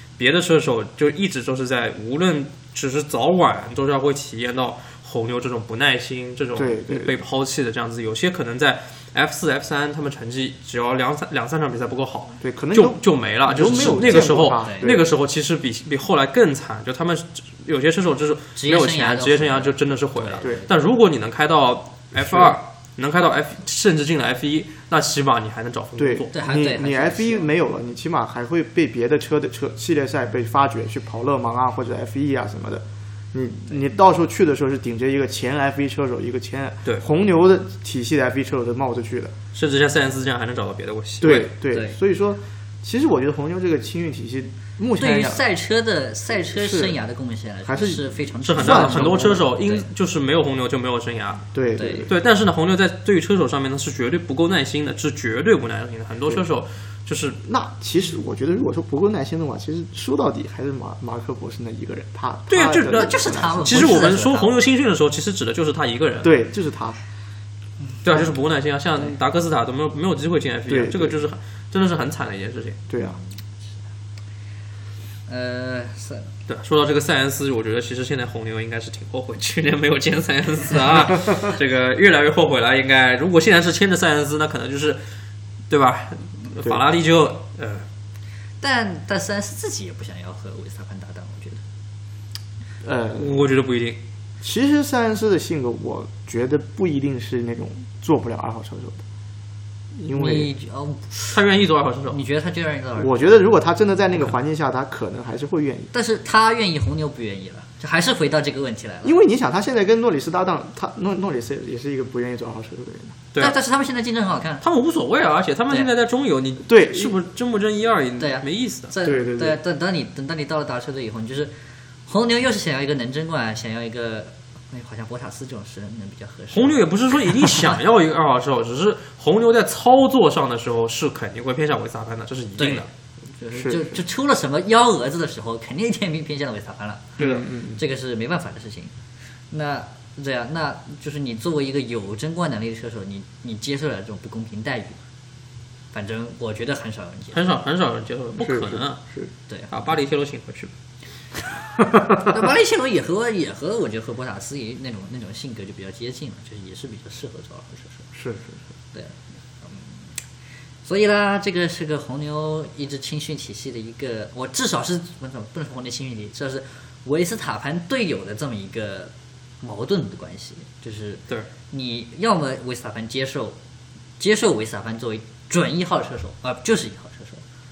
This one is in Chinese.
别的车手就一直都是在，无论只是早晚，都是要会体验到红牛这种不耐心，这种对对对被抛弃的这样子。有些可能在 F 四、F 三，他们成绩只要两三两三场比赛不够好，对，可能就有就没了，你就都没是有那个时见过候他，对那个时候其实比比后来更惨，就他们有些车手就是职没业有生涯钱，都职业生毁涯了就真的是毁了。对但如果你能开到 F 二，能开到 F，甚至进了 F 一，那起码你还能找份工对作。对还对你还你是有 F 一希望没有了，你起码还会被别的车的车系列赛被发掘去跑勒芒啊或者 F 一啊什么的。你你到时候去的时候是顶着一个前 F 一车手，一个前对红牛的体系的 F 一车手的帽子去的。甚至像塞恩斯这样还能找到别的戏。对对对所以说，其实我觉得红牛这个青运体系目前对来于讲，赛车的赛车是生涯的贡献来说还是是非常是很算大的，是很多车手对因就是没有红牛就没有生涯。对对对对，但是呢，红牛在对于车手上面呢是绝对不够耐心的，是绝对不耐心的。很多车手就是那其实我觉得，如果说不够耐心的话，其实说到底还是马马可博士那一个人，他对啊他就的那 就是他嘛其实我们说我是在说他红牛新训的时候，其实指的就是他一个人。对，就是他。对啊，就是不够耐心啊，像达科斯塔都没有没有机会进 F 对一，这个就是很真的是很惨的一件事情。对啊，呃是对，说到这个塞恩斯，我觉得其实现在红牛应该是挺后悔去年没有签塞恩斯啊，这个越来越后悔了。应该如果现在是签着塞恩斯，那可能就是对吧？对法拉利就呃，但但塞恩斯自己也不想要和维斯塔潘搭档，我觉得。呃，我觉得不一定。其实塞恩斯的性格，我觉得不一定是那种做不了二号车手的，因为你哦，他愿意做二号车手，你觉得他就让一个我觉得如果他真的在那个环境下，他可能还是会愿意。但是他愿意红牛不愿意了，就还是回到这个问题来了。因为你想，他现在跟诺里斯搭档，他诺诺里斯也是一个不愿意做二号车手的人。对啊但但是他们现在竞争很好看，他们无所谓啊，而且他们现在在中游，你对是不是争不争一二，对啊没意思的。在对对对等等你等到你到了达车队以后，你就是红牛又是想要一个能争冠，想要一个哎好像博塔斯这种身能比较合适。红牛也不是说一定想要一个二号车手，只是红牛在操作上的时候是肯定会偏向维斯塔潘的，这是一定的。就是是就是就出了什么幺蛾子的时候，肯定天平偏向了维斯塔潘了。对的，嗯，这个是没办法的事情。那对啊，那就是你作为一个有争冠能力的车手，你你接受了这种不公平待遇，反正我觉得很少人接受。很少很少人接受的，不是可能啊！是是对啊，把巴黎铁路请回去吧。那巴黎切罗也和也和我觉得和博塔斯也那种那种性格就比较接近了，就是也是比较适合做二号车手。是是对啊，嗯，所以啦，这个是个红牛一支青训体系的一个，我至少是不能不能说红牛青训体系，至少是维斯塔潘队友的这么一个矛盾的关系，就是对，你要么维斯塔潘接受接受维斯塔潘作为准一号车手啊、就是一号车手，